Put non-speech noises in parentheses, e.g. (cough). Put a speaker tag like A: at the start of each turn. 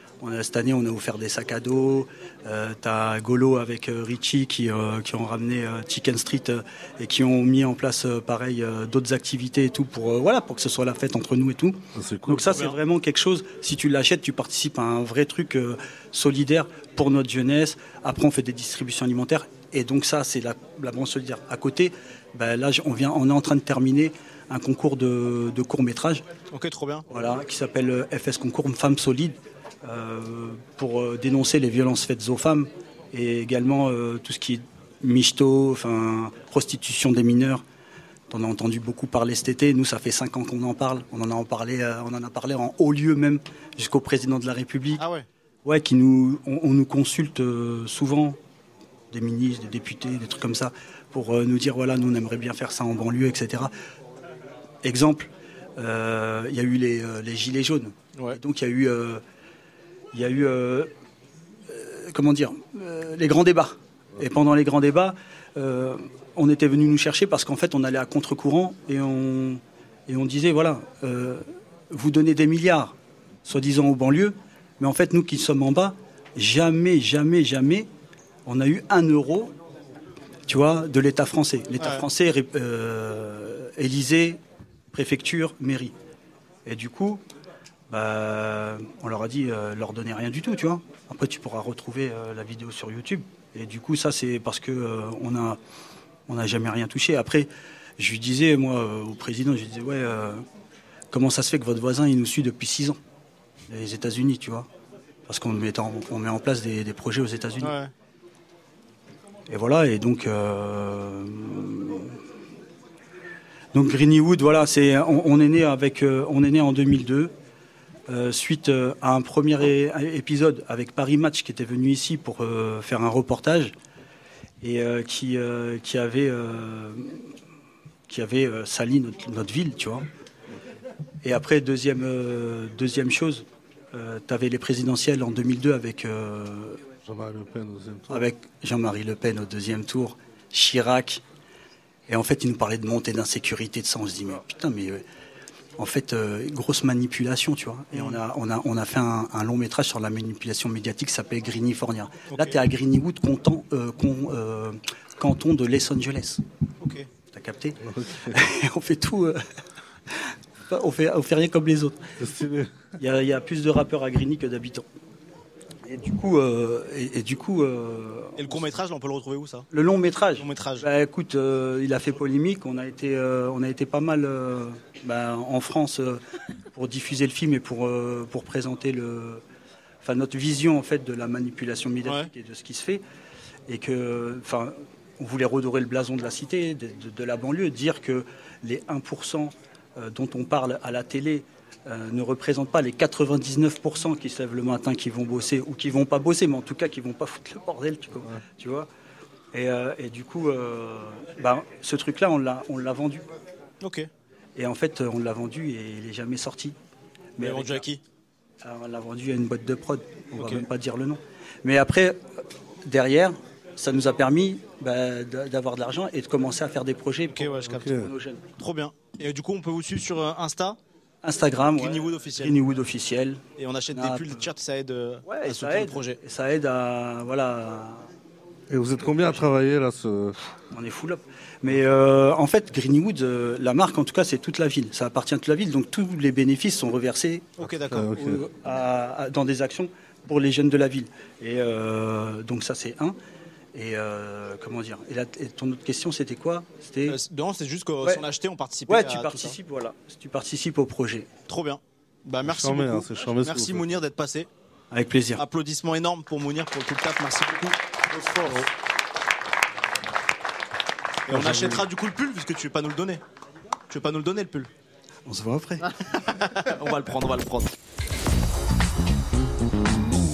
A: On a- cette année, on a offert des sacs à dos. Euh, T'as Golo avec euh, Richie qui, euh, qui ont ramené euh, Chicken Street euh, et qui ont mis en place, euh, pareil, euh, d'autres activités et tout pour, euh, voilà, pour que ce soit la fête entre nous et tout.
B: Ah,
A: Donc ça, c'est vraiment quelque chose. Si tu l'achètes, tu participes à un vrai truc euh, solidaire pour notre jeunesse. Après, on fait des distributions alimentaires. Et donc ça, c'est la, la branche solidaire. À côté, ben là, j- on, vient, on est en train de terminer un concours de, de court-métrage
C: Ok, trop bien.
A: voilà, qui s'appelle euh, FS Concours Femmes Solides euh, pour euh, dénoncer les violences faites aux femmes et également euh, tout ce qui est michto, enfin, prostitution des mineurs. On en a entendu beaucoup parler cet été. Nous, ça fait cinq ans qu'on en parle. On en a en parlé, euh, on en a parlé en haut lieu même jusqu'au président de la République.
C: Ah ouais.
A: Ouais, qui nous, on, on nous consulte euh, souvent, des ministres, des députés, des trucs comme ça, pour euh, nous dire voilà, nous on aimerait bien faire ça en banlieue, etc. Exemple, euh, il y a eu les, euh, les gilets jaunes. Et donc il y a eu, euh, il y a eu, euh, euh, comment dire, euh, les grands débats. Et pendant les grands débats, euh, on était venu nous chercher parce qu'en fait on allait à contre-courant et on, et on disait voilà, euh, vous donnez des milliards, soi-disant aux banlieues, mais en fait nous qui sommes en bas, jamais, jamais, jamais, on a eu un euro, tu vois, de l'État français. L'État
C: Ouais.
A: français, ré- euh, Élysée, préfecture, mairie. Et du coup, bah, on leur a dit, euh, leur donner rien du tout, tu vois. Après, tu pourras retrouver euh, la vidéo sur YouTube. Et du coup, ça, c'est parce que euh, on a, on n'a jamais rien touché. Après, je lui disais, moi, euh, au président, je lui disais, ouais, euh, comment ça se fait que votre voisin, il nous suit depuis six ans Les États-Unis, tu vois. Parce qu'on met en, on met en place des, des projets aux États-Unis.
C: Ouais.
A: Et voilà, et donc. euh, donc Greenywood, voilà, c'est, on, on est né avec, euh, on est né en 2002. euh, suite euh, à un premier é- épisode avec Paris Match qui était venu ici pour euh, faire un reportage et euh, qui, euh, qui avait, euh, qui avait euh, sali notre, notre ville, tu vois. Et après, deuxième, euh, deuxième chose, tu avais les présidentielles en 2002 avec, euh,
B: Jean-Marie Le Pen, deuxième tour.
A: avec Jean-Marie Le Pen au deuxième tour, Chirac. Et en fait, il nous parlait de montée d'insécurité, de ça. On se dit, mais putain, mais euh, en fait, euh, grosse manipulation, tu vois. Et on a, on a, on a fait un, un long métrage sur la manipulation médiatique qui s'appelait Greenifornia. Là, tu es à Greenwood, canton, euh, con- euh, canton de Los Angeles.
C: Ok.
A: T'as capté (laughs) On fait tout. euh, on, fait, on fait rien comme les autres. Il y, a- il y a plus de rappeurs à Grigny que d'habitants. Et du coup. euh, et, et du coup euh,
C: Et le court métrage, on peut le retrouver où ça
A: le long métrage. Bah, écoute, euh, il a fait polémique. On a été, euh, on a été pas mal euh, bah, en France euh, pour diffuser le film et pour, euh, pour présenter le, enfin notre vision en fait de la manipulation médiatique et de ce qui se fait. Et que, enfin, on voulait redorer le blason de la cité, de, de- de la banlieue, dire que les 1% euh, dont on parle à la télé. euh, ne représentent pas les 99% qui se lèvent le matin, qui vont bosser ou qui vont pas bosser, mais en tout cas qui vont pas foutre le bordel, tu, co- tu vois. Et, euh, et du coup, euh, bah, ce truc-là, on l'a, on l'a vendu.
C: Ok.
A: Et en fait, euh, on l'a vendu et il est jamais sorti.
C: Mais
A: avec-
C: vendu à qui
A: Alors, on l'a vendu à une boîte de prod. On
C: Ok.
A: va même pas dire le nom. Mais après, euh, derrière, ça nous a permis bah, d'a- d'avoir de l'argent et de commencer à faire des projets pour, pour nos jeunes.
C: Trop bien. Et du coup, on peut vous suivre sur euh, Insta
A: Instagram, ouais.
C: Greenwood officiel.
A: Greenwood officiel.
C: Et on achète
A: Ah,
C: des pulls, des shirts, ça aide euh, à
A: ça
C: soutenir le
A: aide.
C: projet.
A: Et ça aide à voilà.
B: Et vous êtes combien à travailler là ce...
A: On est full up. Mais euh, en fait, Greenwood, euh, la marque en tout cas, c'est toute la ville. Ça appartient à toute la ville, donc tous les bénéfices sont reversés
C: Ok, d'accord.
B: Ah,
A: euh, au- à- à- dans des actions pour les jeunes de la ville. Et euh, donc ça, c'est un. Et euh, comment dire Et, la- et ton autre question, c'était quoi C'était
C: Non, c'est juste que euh,
A: Ouais.
C: si on achetait, on participait.
A: Ouais,
C: à
A: tu
C: tout ça.
A: participes, voilà. Tu participes au projet.
C: Trop bien. Bah, merci
A: charmé, hein,
C: beaucoup.
A: c'est charmé ce que vous
C: merci
A: faites.
C: Mounir d'être passé.
A: Avec plaisir.
C: Applaudissements énormes pour Mounir pour tout le taf. Merci beaucoup. Et on achètera du coup le pull puisque tu veux pas nous le donner. Tu veux pas nous le donner le pull
A: On se voit après.
C: (laughs) on va le prendre, on va le prendre.